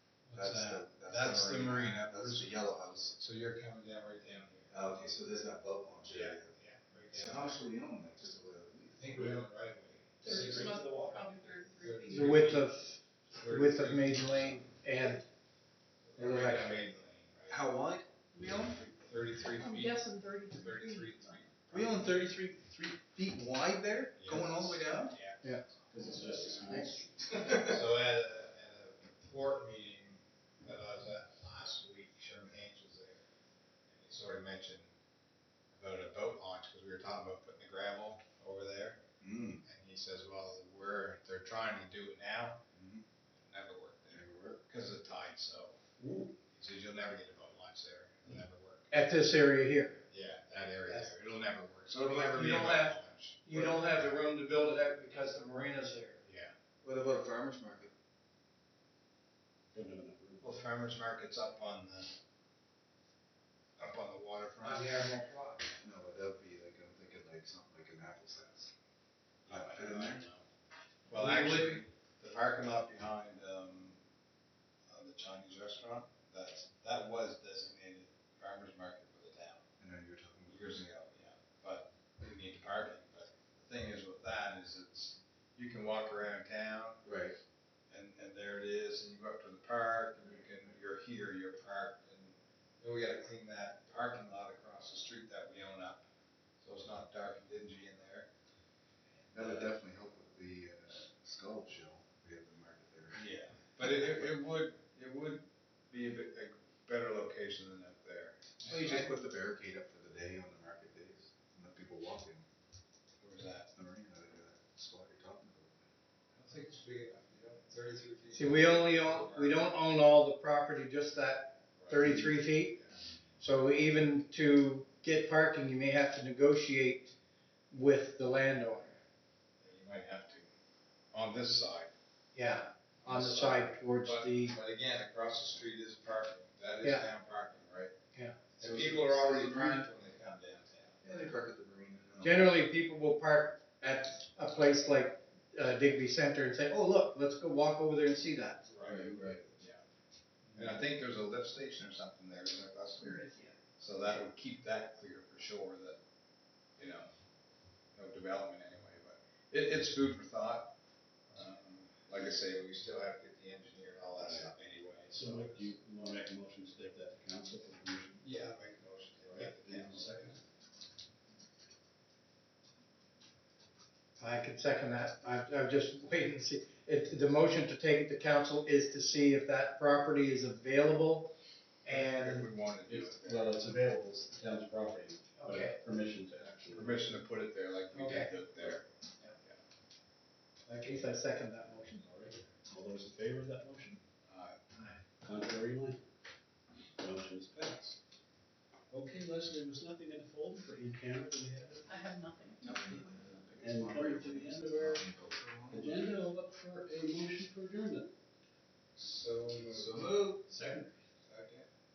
That's the, That's the marina. That's the yellow house. So you're coming down right down here. Okay, so there's that boat launch area. Yeah, right So down. how much do we own that, just a little? I think we're on the right way. Thirty-three. Thirty-three must walk on thirty-three feet. The width of, width of Maiden Lane and We're right down Maiden Lane, right? How wide? We own, Thirty-three I'm feet, guessing thirty-three thirty-three feet. feet. we own thirty-three, three feet wide there, going all the way down? Yeah. Cause it's just a Mm-hmm. So at a, at a port meeting that I was at last week, Sherman Haynes was there. And he sort of mentioned about a boat launch, cause we were talking about putting the gravel over there. Mm. And he says, well, we're, they're trying to do it now, Mhm. never worked there. Cause of the tide, so. He says, you'll never get a boat launch there, it'll never work. at this area here. Yeah, that area That's- there, it'll never work. So It'll you never be a don't boat have- launch. You don't have the room to build it out because the marina's there. Yeah. What about a farmer's market? Well, farmer's market's up on the, up on the waterfront. On the Admiral Quad. No, but that'd be like, I'm thinking like something like an Apple Sense. Not I don't in there? know. Well, actually, the parking lot behind, um, uh, the Chinese restaurant, that's, that was designated farmer's market for the town I know you were talking about. years ago, yeah, but we need parking, but the thing is with that is it's, you can walk around town Right. and, and there it is, and you go up to the park, and you can, you're here, you're parked, and then we gotta clean that parking lot across the street that we own up, so it's not dark and dingy in there. That would definitely help with the uh, skull shell. We have the market there. Yeah, but it, it, it would, it would be a bit, a better location than up there. Well, you just put the barricade up for the day on the market days and let people walk in. Where's that? That's the marina, that, uh, spot you're talking about. I don't think it's big enough, you know, thirty-three feet. See, we only own, we don't own all the property, just that thirty-three feet. So even to get parking, you may have to negotiate with the landowner. You might have to, on this side. Yeah, on the side towards But, the, but again, across the street is parking, that is Yeah. town parking, right? Yeah. And people are already So- parked when they come downtown. Yeah, they park at the marina. and all. generally people will park at a place like uh, Digby Center and say, oh, look, let's go walk over there and see that. Right, right, yeah. And I think there's a lift station or something there, isn't there, last year? So that would keep that clear for sure, that, you know, no development anyway, but it, it's food for thought. Um, Like I say, we still have to get the engineer and all that stuff anyway, so. So Mike, do you wanna make a motion to take that to council for permission? Yeah, I'll make a motion to write the Yeah. down second. I could second that. I, I'm just waiting to see. If the motion to take it to council is to see if that property is available If and, we wanna do it, there. Well, it's available, it's the town's property, but okay, permission to actually. permission to put it there like we did it there. in that case, I second that motion. All right. All those in favor of that motion? Uh, Contrary line? Motion is passed. that's- Okay, Leslie, was nothing in the folder for e-camera that we had? I have nothing. No, we need to- And coming to the end of